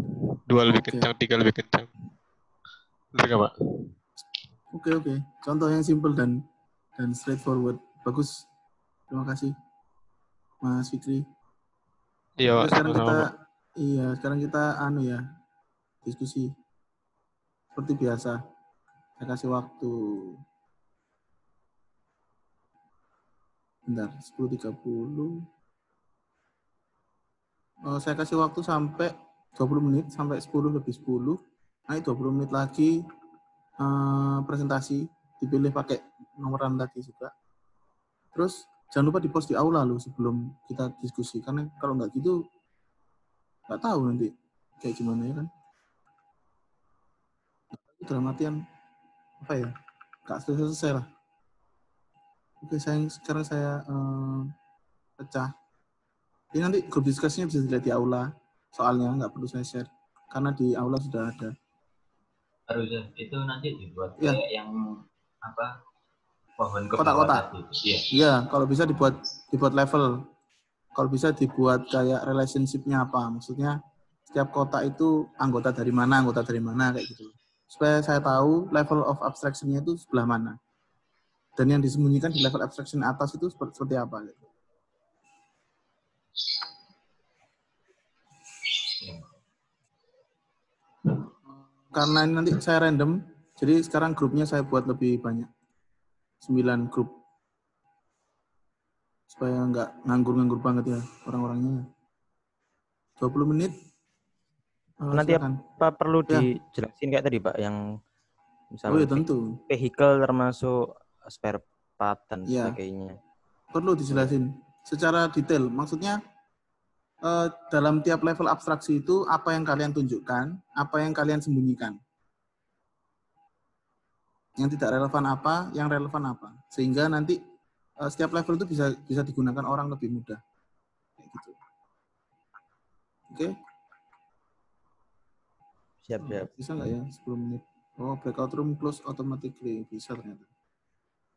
Dua lebih Oke. kencang, tiga lebih kencang. Bener nggak, Pak? Oke, oke. Contoh yang simple dan dan straightforward. Bagus. Terima kasih. Mas Fikri. Iya, Pak. Sekarang Sama-sama, kita Pak. iya, sekarang kita anu ya. Diskusi. Seperti biasa. Saya kasih waktu Bentar, 10.30. Oh, saya kasih waktu sampai 20 menit, sampai 10 lebih 10. Nah, 20 menit lagi eh, presentasi. Dipilih pakai nomoran tadi juga. Terus, jangan lupa di-post di aula loh sebelum kita diskusi. Karena kalau nggak gitu, nggak tahu nanti kayak gimana ya kan. Dalam artian, apa ya, nggak selesai-selesai lah. Oke, saya, sekarang saya eh, pecah. Ini nanti grup diskusinya bisa dilihat di aula. Soalnya nggak perlu saya share. Karena di aula sudah ada. Harusnya itu nanti dibuat kayak yang apa pohon Kotak-kotak. Iya. Iya, kalau bisa dibuat dibuat level. Kalau bisa dibuat kayak relationship-nya apa. Maksudnya setiap kota itu anggota dari mana, anggota dari mana kayak gitu. Supaya saya tahu level of abstraction-nya itu sebelah mana. Dan yang disembunyikan di level abstraction atas itu seperti, apa gitu. Karena ini nanti saya random, jadi sekarang grupnya saya buat lebih banyak. 9 grup supaya nggak nganggur-nganggur banget ya orang-orangnya. 20 menit. Eh, Nanti silakan. apa perlu Ya. dijelasin kayak tadi Pak yang Oh misalnya ya tentu. vehicle termasuk spare part dan Iya. sebagainya. Perlu dijelasin secara detail. Maksudnya eh, dalam tiap level abstraksi itu apa yang kalian tunjukkan, apa yang kalian sembunyikan. Yang tidak relevan apa, yang relevan apa. Sehingga nanti eh, setiap level itu bisa bisa digunakan orang lebih mudah. Kayak gitu. Oke? Siap, siap. Bisa nggak ya 10 menit? Oh, breakout room close automatically. Bisa ternyata.